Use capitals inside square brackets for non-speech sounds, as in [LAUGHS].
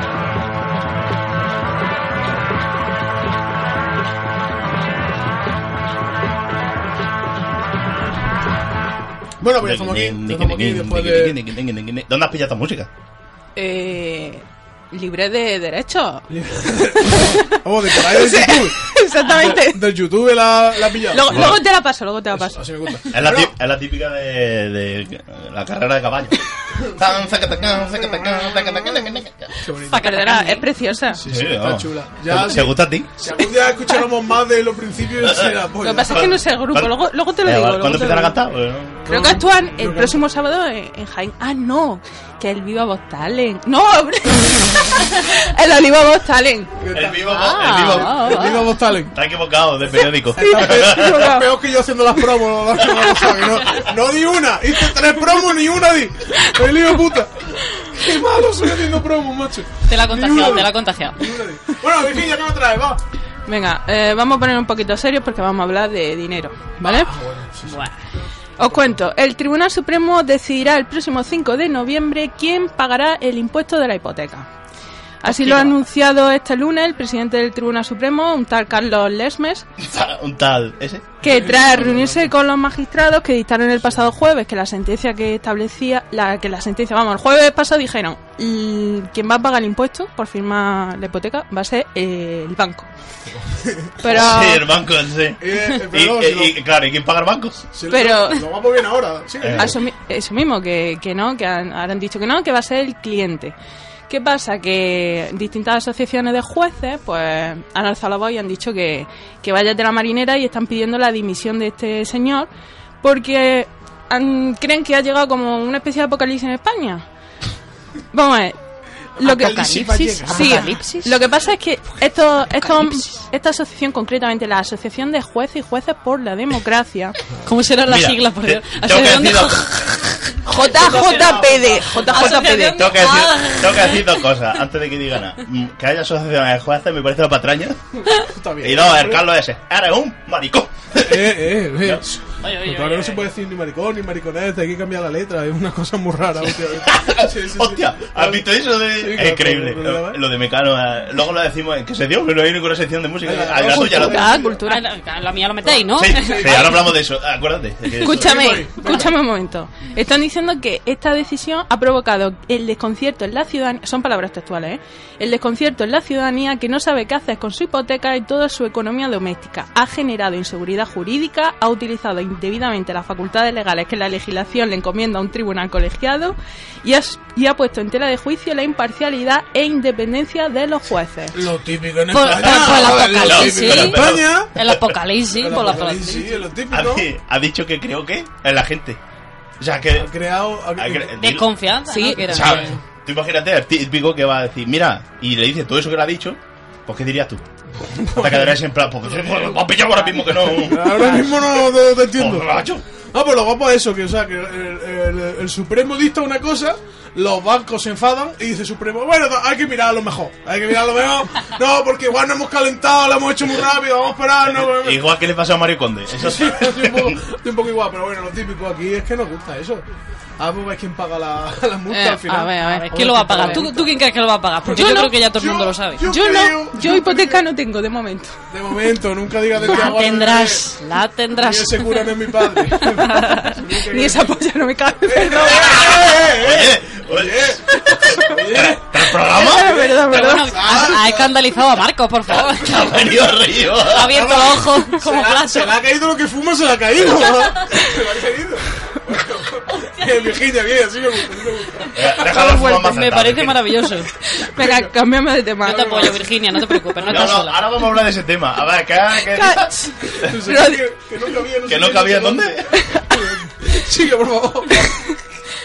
Bueno, pues ya estamos aquí, ya estamos aquí después de... ¿Dónde has pillado esta música? Eh, libre de derechos. [LAUGHS] Vamos, de por ahí del YouTube. [LAUGHS] Exactamente. Del YouTube la, la pillada. Luego, luego te la paso, luego te la paso. Así me gusta. Es la, tip- es la típica de, de la carrera de caballo. Qué bonito. Cardenal, es preciosa. Sí, sí, vamos. está chula. Ya, ¿Te, si, te gusta a ti? si algún día escucháramos más de los principios, será Lo que pasa es que no sé el grupo, Vale. luego, luego te lo Eh, digo. ¿Cuándo luego te lo empiezan a digo. cantar? Bueno, Creo que actúan Creo el que- próximo sábado en, en Jaén. Ah, no, que el Viva Voz Talent. No, [LAUGHS] hombre. el Oliva Voz Talent. El vivo, Ah, el vivo. ah, ah. Viva Bob Talent. Está equivocado de [LAUGHS] periódico. Está peor, está peor que yo haciendo las promos, las que no lo saben, No, no di una, hice tres promos, ni una di. El lío puta. Qué malo soy haciendo promos, macho. Te la ha Ni contagiado, una te la di, ha contagiado. ni una di. Bueno, Virginia, ¿qué me traes? Va. Venga, eh, vamos a poner un poquito serios porque vamos a hablar de dinero, ¿vale? Buah. Os cuento, el Tribunal Supremo decidirá el próximo 5 de noviembre quién pagará el impuesto de la hipoteca. Así lo ha anunciado este lunes el presidente del Tribunal Supremo, un tal Carlos Lesmes, [LAUGHS] Un tal, ¿ese? que tras reunirse con los magistrados que dictaron el pasado jueves que la sentencia que establecía, la, que la sentencia, vamos, el jueves pasado dijeron, "Y quien va a pagar el impuesto por firmar la hipoteca va a ser eh, el banco. Pero Sí, el banco, sí. Eh, eh, Y, perdón, y- si lo- y, claro, ¿y quién paga el banco? si lo- pero- Lo vamos bien ahora. Sí, Eh, Asumi- Ah, eso mismo, que, que no, que han, ahora han dicho que no, que va a ser el cliente. ¿Qué pasa? Que distintas asociaciones de jueces pues han alzado la voz y han dicho que, que vaya de la marinera y están pidiendo la dimisión de este señor porque han- creen que ha llegado como una especie de apocalipsis en España. Vamos a ver. Lo que, Apocalipsis va a llegar. Sí, Apocalipsis. lo que pasa es que estos- estos- esta asociación, concretamente la Asociación de Jueces y Jueces por la Democracia, ¿Cómo serán las Mira, siglas? Por te- Dios. tengo que Asociación de decir dos- JJPD, JJPD. Asociación- Tengo que, decir, Ah. tengo que decir dos cosas antes de que diga nada. Mm, Que haya asociaciones de jueces me parece una patraña. está bien. Y dos, el Carlos ese. Eres un maricón. Eh, eh, [LAUGHS] eh. Oye, oye, Porque oye, ahora no oye. se puede decir ni maricón ni mariconete, hay que cambiar la letra, es una cosa muy rara. últimamente. [LAUGHS] Sí, sí, sí. Hostia, ¿has visto eso? De... Sí, es claro, increíble. pero- pero- Lo, lo de Mecano. eh, Luego lo decimos en qué sección, pero no hay ninguna sección de música. Eh, Ah, la no, tuya, la tuya. Ah, cultura. Ah, la- La mía lo metéis, ¿no? Sí, sí, ahora hablamos de eso. Acuérdate. de que- Soy Escúchame, Boy. escúchame un momento. Están diciendo que esta decisión ha provocado el desconcierto en la ciudadanía, son palabras textuales, ¿eh? el desconcierto en la ciudadanía que no sabe qué hacer con su hipoteca y toda su economía doméstica. Ha generado inseguridad jurídica, ha utilizado indebidamente las facultades legales que la legislación le encomienda a un tribunal colegiado y ha, y ha puesto en tela de juicio la imparcialidad e independencia de los jueces. Lo típico en Por- por- España. por la Lo apocalipsis, típico en sí. España. [LAUGHS] El apocalipsis, por la Sí, frase. es lo típico. Ha, di- ha dicho que creo que es la gente. O sea, que. Ha creado. ha- ha cre- Desconfianza, Sí, ¿no? Que era- O sea, tú imagínate al típico que va a decir, mira, y le dice todo eso que le ha dicho, pues ¿qué dirías tú? Te quedarías en plan, pues me ha pillado ahora mismo que no. Ahora mismo no no te entiendo. Pues, macho. Ah, pues lo guapo es eso, que o sea, que el, el- el Supremo dicta una cosa, los bancos se enfadan y dice Supremo, bueno, no, hay que mirar a lo mejor, hay que mirar a lo mejor, no, porque igual no hemos calentado, lo hemos hecho muy rápido, vamos a parar, [LAUGHS] no, bueno, bueno. Igual que le pasó a Mario Conde. Eso sí. estoy, un poco, estoy un poco igual, pero bueno, lo típico aquí es que nos gusta eso. Ah, pues ves quién paga la, [LAUGHS] la multa Eh, al final. a ver, A ver, ¿quién lo va a pagar? ¿Tú, tú quién crees que lo va a pagar? Porque Yo yo, no. creo que ya todo el mundo Yo- lo sabe. yo- Yo creo- no, yo yo hipoteca creo- no tengo de momento. De momento, nunca digas de qué La agua no tendrás, la beberé, tendrás. Ni ese cura no es mi padre. Ni esa polla no me cabe. Eh, no, eh, eh, Oye, oye. ¿El programa? Perdón, perdón, Pero perdón. bueno, ha, ha escandalizado a Marcos, por favor. [LAUGHS] Ha venido arriba. Ha abierto los ojos como se, la, plato. se le ha caído lo que fuma, se le ha caído. [LAUGHS] ¿no? se le ha caído. Bien, Virginia, bien, así me gusta, así me gusta. Eh, Déjalo fumar más Me sentado, parece que- maravilloso. Venga, cambiamos de tema. Yo te apoyo, Virginia, no te preocupes, no No, estás no, sola. ahora vamos a hablar de ese tema. A ver, que, que, Cach. Tú Pero- sabes Que, que no cabía, no que sé no qué, cabía sé [LAUGHS] dónde. [LAUGHS] Sigue, por favor.